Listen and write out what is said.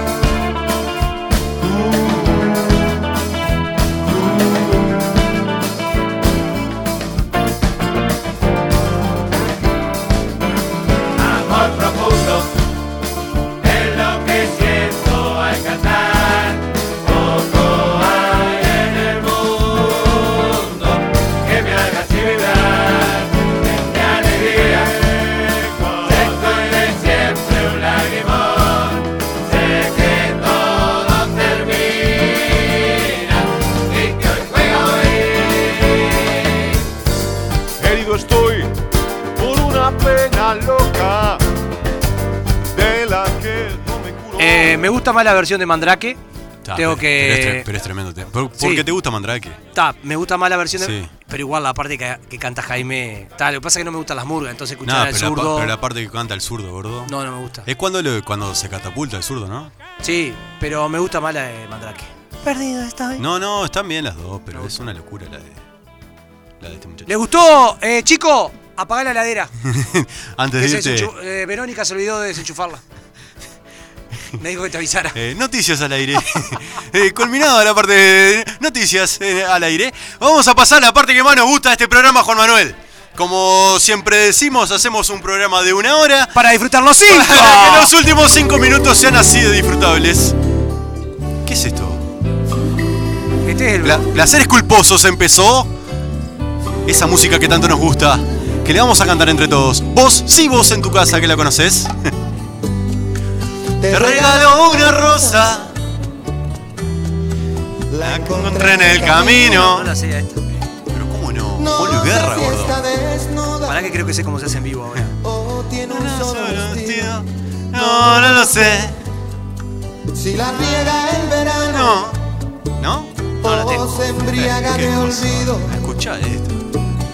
Herido estoy por una pena loca de la que no me curo. Eh, me gusta más la versión de Mandrake. Ta, Tengo pero- que. Pero es, tre- pero es tremendo. tema. Por- Sí. Porque te gusta Mandrake. Ta, me gusta más la versión de. Sí. Pero igual la parte que, que canta Jaime. Ta, lo que pasa es que no me gustan las murgas, entonces escuchar Nada, al pero, la pa- zurdo. pero la Eh. parte que canta el zurdo, gordo. No, no me gusta. Es cuando, lo- cuando se catapulta el zurdo, ¿no? Sí, pero me gusta más la de Mandrake. Perdido estoy. No, no, están bien las dos, pero es una locura la de. La de este muchacho. ¿Les gustó? Eh, chico, apagá la heladera. Antes Que de se irte. desenchu- eh, Verónica se olvidó de desenchufarla. Me dijo que te avisara. Eh, noticias al aire. Eh, culminado la parte de noticias eh, al aire. Vamos a pasar a la parte que más nos gusta de este programa, Juan Manuel. Como siempre decimos, hacemos un programa de una hora Para disfrutar los cinco. para que los últimos cinco minutos sean así de disfrutables. ¿Qué es esto? Este es el- Pla- Placeres culposos empezó. Esa música que tanto nos gusta, que le vamos a cantar entre todos. Vos, sí, vos en tu casa que la conoces. Te regaló una rosa. La encontré en el camino. No la sé esta. Pero cómo no, Polo Guerra, gordo. Pará que creo que sé cómo se hace en vivo ahora. No, no lo sé. Si la riega el verano. ¿No? No la tengo. olvido. Ah, Escuchá esto.